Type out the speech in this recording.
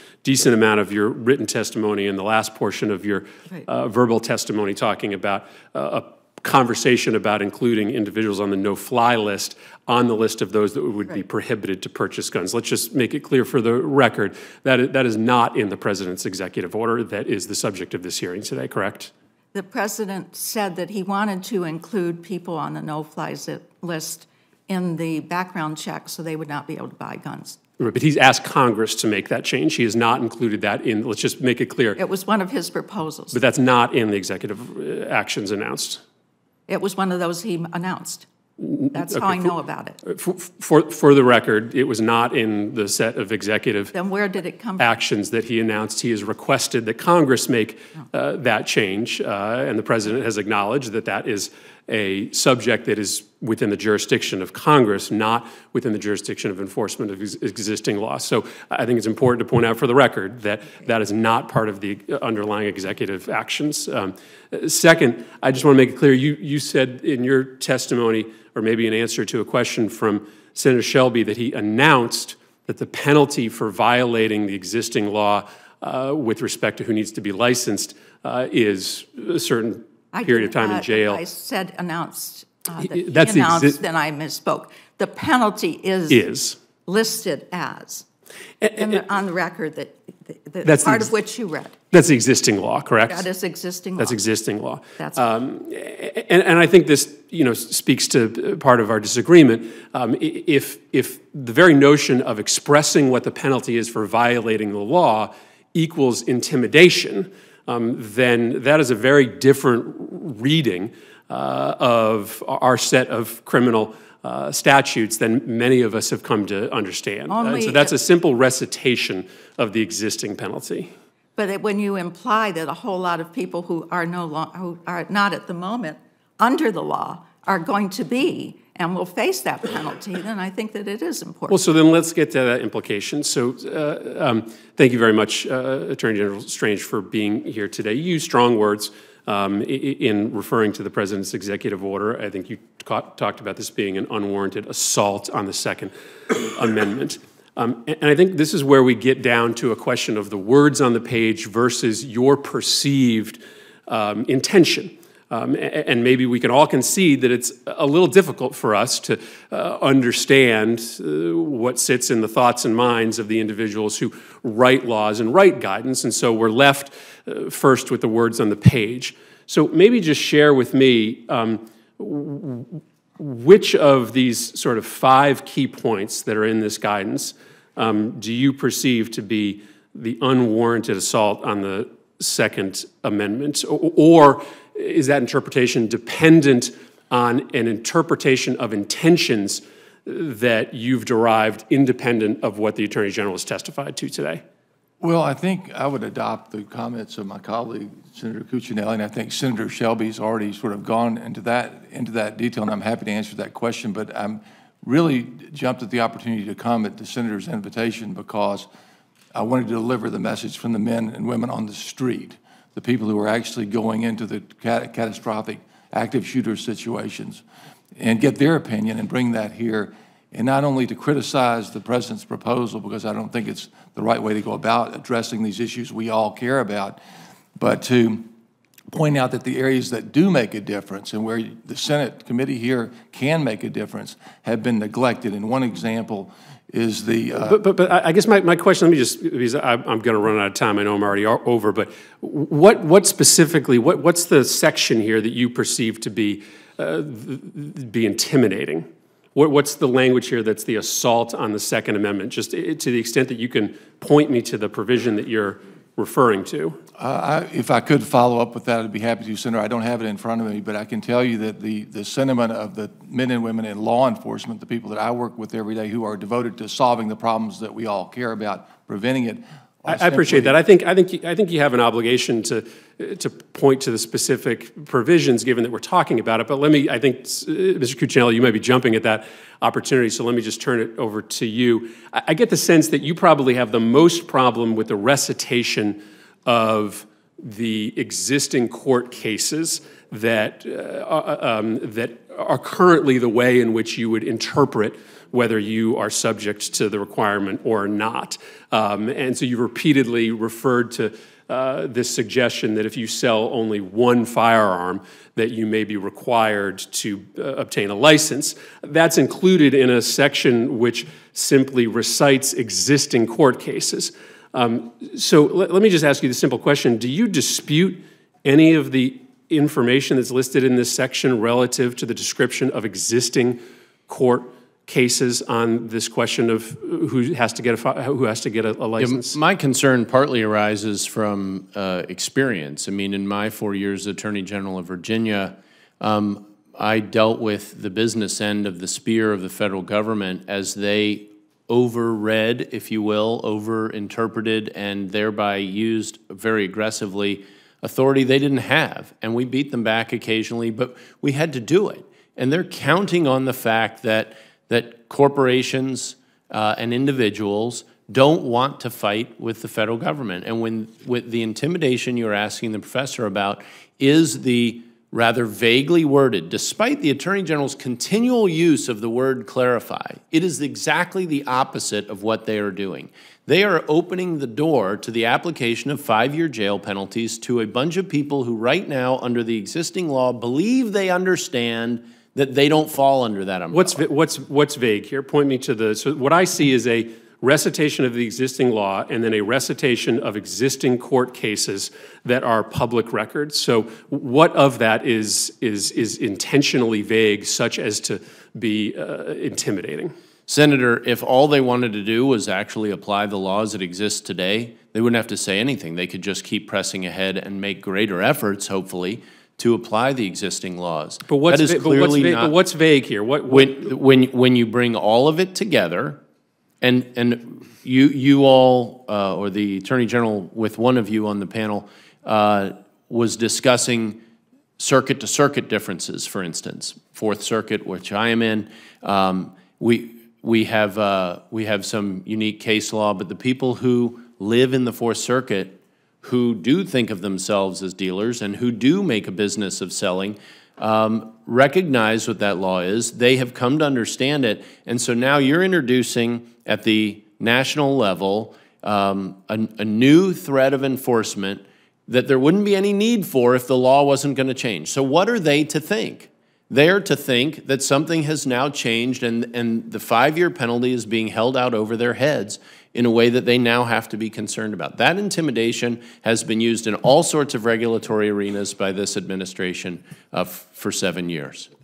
decent amount of your written testimony in the last portion of your right. uh, verbal testimony talking about uh, a conversation about including individuals on the no-fly list on the list of those that would right. be prohibited to purchase guns. Let's just make it clear for the record that that is not in the president's executive order. That is the subject of this hearing today, correct? The president said that he wanted to include people on the no-fly list in the background check so they would not be able to buy guns. Right, but he's asked Congress to make that change. He has not included that in, let's just make it clear. It was one of his proposals. But that's not in the executive uh, actions announced. It was one of those he announced. That's how I know about it. For, for, for, the record, it was not in the set of executive then where did it come actions that he announced. He has requested that Congress make oh. uh, that change, uh, and the president has acknowledged that that is a subject that is within the jurisdiction of Congress, not within the jurisdiction of enforcement of ex existing law. So I think it's important to point out for the record that that is not part of the underlying executive actions. Um, second, I just want to make it clear, you, you said in your testimony, or maybe in answer to a question from Senator Shelby, that he announced that the penalty for violating the existing law uh, with respect to who needs to be licensed uh, is a certain I period of time uh, in jail. I said announced, uh, that that's announced, then I misspoke. The penalty is Is. listed as, in the- on the record that, that, That's the part of which you read. That's the existing law, correct? That is existing law. That's existing law. That's- Um, And, and I think this, you know, speaks to part of our disagreement. Um, If, if the very notion of expressing what the penalty is for violating the law equals intimidation, um, then that is a very different reading uh, of our set of criminal uh, statutes than many of us have come to understand. Uh, So that's a simple recitation of the existing penalty. But it- when you imply that a whole lot of people who are no who are not at the moment under the law are going to be and will face that penalty, then I think that it is important. Well, so then let's get to that implication. So, uh, um, thank you very much, uh, Attorney General Strange, for being here today. You used strong words um, in referring to the president's executive order. I think you talked about this being an unwarranted assault on the Second Amendment. Um, and and I think this is where we get down to a question of the words on the page versus your perceived um, intention. Um, and maybe we can all concede that it's a little difficult for us to uh, understand uh, what sits in the thoughts and minds of the individuals who write laws and write guidance. And so we're left uh, first with the words on the page. So maybe just share with me um, which of these sort of five key points that are in this guidance um, do you perceive to be the unwarranted assault on the Second Amendment? O- Or is that interpretation dependent on an interpretation of intentions that you've derived independent of what the Attorney General has testified to today? Well, I think I would adopt the comments of my colleague, Senator Cuccinelli, and I think Senator Shelby's already sort of gone into that, into that detail, and I'm happy to answer that question, but I'm really jumped at the opportunity to come at the senator's invitation because I wanted to deliver the message from the men and women on the street, the people who are actually going into the cat- catastrophic active shooter situations, and get their opinion and bring that here, and not only to criticize the president's proposal, because I don't think it's the right way to go about addressing these issues we all care about, but to point out that the areas that do make a difference and where the Senate committee here can make a difference have been neglected. And one example is the, uh, But, but, but I guess my, my question, let me just, because I, I'm going to run out of time, I know I'm already over, but what, what specifically, what, what's the section here that you perceive to be, uh, be intimidating? What, what's the language here that's the assault on the Second Amendment? Just to the extent that you can point me to the provision that you're referring to. I- I- If I could follow up with that, I'd be happy to, Senator. I don't have it in front of me, but I can tell you that the, the sentiment of the men and women in law enforcement, the people that I work with every day who are devoted to solving the problems that we all care about, preventing it. I I appreciate that. I think, I think, you- I think you have an obligation to, to point to the specific provisions, given that we're talking about it. But let me, I think, uh, Mr. Cuccinelli, you might be jumping at that opportunity, so let me just turn it over to you. I, I get the sense that you probably have the most problem with the recitation of the existing court cases that, uh, uh, um, that are currently the way in which you would interpret whether you are subject to the requirement or not. Um, and so you repeatedly referred to uh, this suggestion that if you sell only one firearm, that you may be required to uh, obtain a license. That's included in a section which simply recites existing court cases. Um, so let, let me just ask you the simple question Do you dispute any of the information that's listed in this section relative to the description of existing court cases on this question of who has to get a, who has to get a, a license? My concern partly arises from uh, experience. I mean, in my four years as Attorney General of Virginia, um, I dealt with the business end of the spear of the federal government as they overread, if you will, overinterpreted, and thereby used very aggressively authority they didn't have. And we beat them back occasionally, but we had to do it. And they're counting on the fact that, that corporations uh, and individuals don't want to fight with the federal government. And when with the intimidation you're asking the professor about is the rather vaguely worded, despite the Attorney General's continual use of the word clarify, it is exactly the opposite of what they are doing. They are opening the door to the application of five-year jail penalties to a bunch of people who right now, under the existing law, believe they understand that they don't fall under that umbrella. What's, what's, what's vague here? Point me to the, so what I see is a recitation of the existing law and then a recitation of existing court cases that are public records. So what of that is, is, is intentionally vague such as to be uh, intimidating? Senator, if all they wanted to do was actually apply the laws that exist today, they wouldn't have to say anything. They could just keep pressing ahead and make greater efforts, hopefully, to apply the existing laws. But what's, va- but what's, clearly va- not- but what's vague here? What, what, when, when, when you bring all of it together, and, and you, you all, uh, or the Attorney General with one of you on the panel, uh, was discussing circuit-to-circuit differences, for instance. Fourth Circuit, which I am in, um, we, we have, uh, we have some unique case law, but the people who live in the Fourth Circuit who do think of themselves as dealers and who do make a business of selling um, recognize what that law is. They have come to understand it. And so now you're introducing at the national level um, a, a new threat of enforcement that there wouldn't be any need for if the law wasn't going to change. So, what are they to think? They're to think that something has now changed and, and the five year penalty is being held out over their heads in a way that they now have to be concerned about. That intimidation has been used in all sorts of regulatory arenas by this administration uh, f- for seven years.